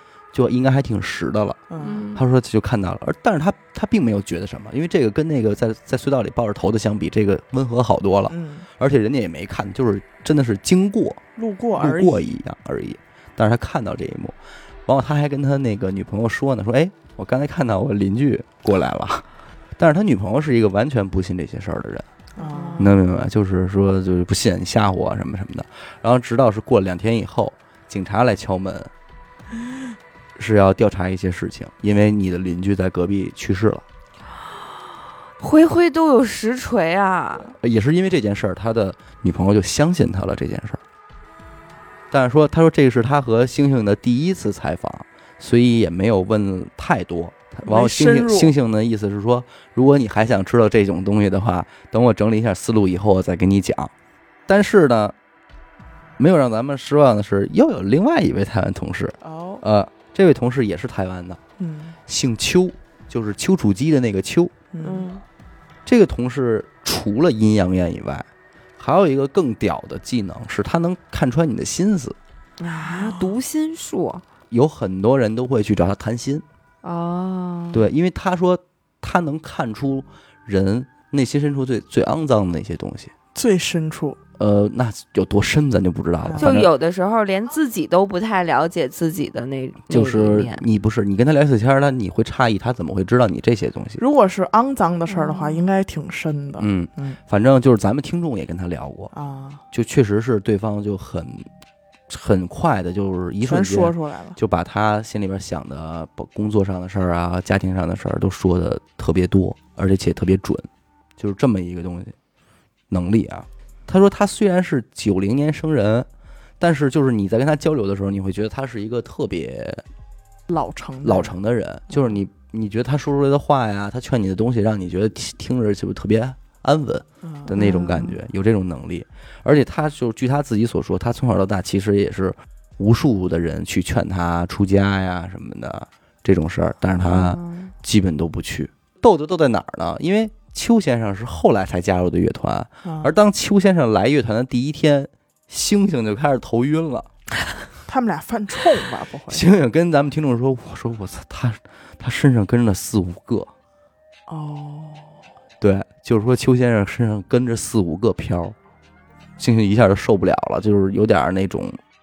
就应该还挺实的了。嗯，他说他就看到了，而但是他他并没有觉得什么，因为这个跟那个在在隧道里抱着头的相比，这个温和好多了。嗯，而且人家也没看，就是真的是经过路过路而已，过一样而已。但是他看到这一幕，然后他还跟他那个女朋友说呢，说哎，我刚才看到我邻居过来了。但是他女朋友是一个完全不信这些事儿的人，哦啊你能明白？就是说，就是不信你吓唬我什么什么的。然后直到是过了两天以后，警察来敲门，是要调查一些事情，因为你的邻居在隔壁去世了。回回都有实锤啊，也是因为这件事儿，他的女朋友就相信他了这件事儿。但是说，他说这是他和星星的第一次采访，所以也没有问太多。然后没星深星入星星的意思是说，如果你还想知道这种东西的话，等我整理一下思路以后，我再跟你讲。但是呢，没有让咱们失望的是，又有另外一位台湾同事，哦，呃，这位同事也是台湾的，嗯，姓邱，就是丘处机的那个丘。嗯嗯这个同事除了阴阳眼以外，还有一个更屌的技能，是他能看穿你的心思。嗯啊，读心术有很多人都会去找他谈心，哦，对，因为他说他能看出人内心深处最最肮脏的那些东西。最深处，呃，那有多深咱就不知道了，就反正有的时候连自己都不太了解自己的那就那一是面你不是你跟他聊起天儿，那你会诧异他怎么会知道你这些东西。如果是肮脏的事儿的话，嗯应该挺深的嗯嗯，反正就是咱们听众也跟他聊过，啊，就确实是对方就很很快的，就是一瞬全间说出来了。就把他心里边想的，包工作上的事儿啊，家庭上的事儿都说的特别多，而且且特别准，就是这么一个东西能力啊。他说他虽然是九零年生人，但是就是你在跟他交流的时候，你会觉得他是一个特别老成老成的人，就是你你觉得他说出来的话呀，他劝你的东西，让你觉得听听着就是特别安稳嗯的那种感觉，有这种能力。而且他就据他自己所说，他从小到大其实也是无数的人去劝他出家呀什么的这种事儿，但是他嗯基本都不去。逗就逗在哪儿呢？因为邱先生是后来才加入的乐团，啊而当邱先生来乐团的第一天，星星就开始头晕了。他们俩犯冲吧？不会星星跟咱们听众说：“我说我操，他他身上跟着四五个，哦，对，就是说邱先生身上跟着四五个飘儿，星星一下就受不了了，就是有点儿那种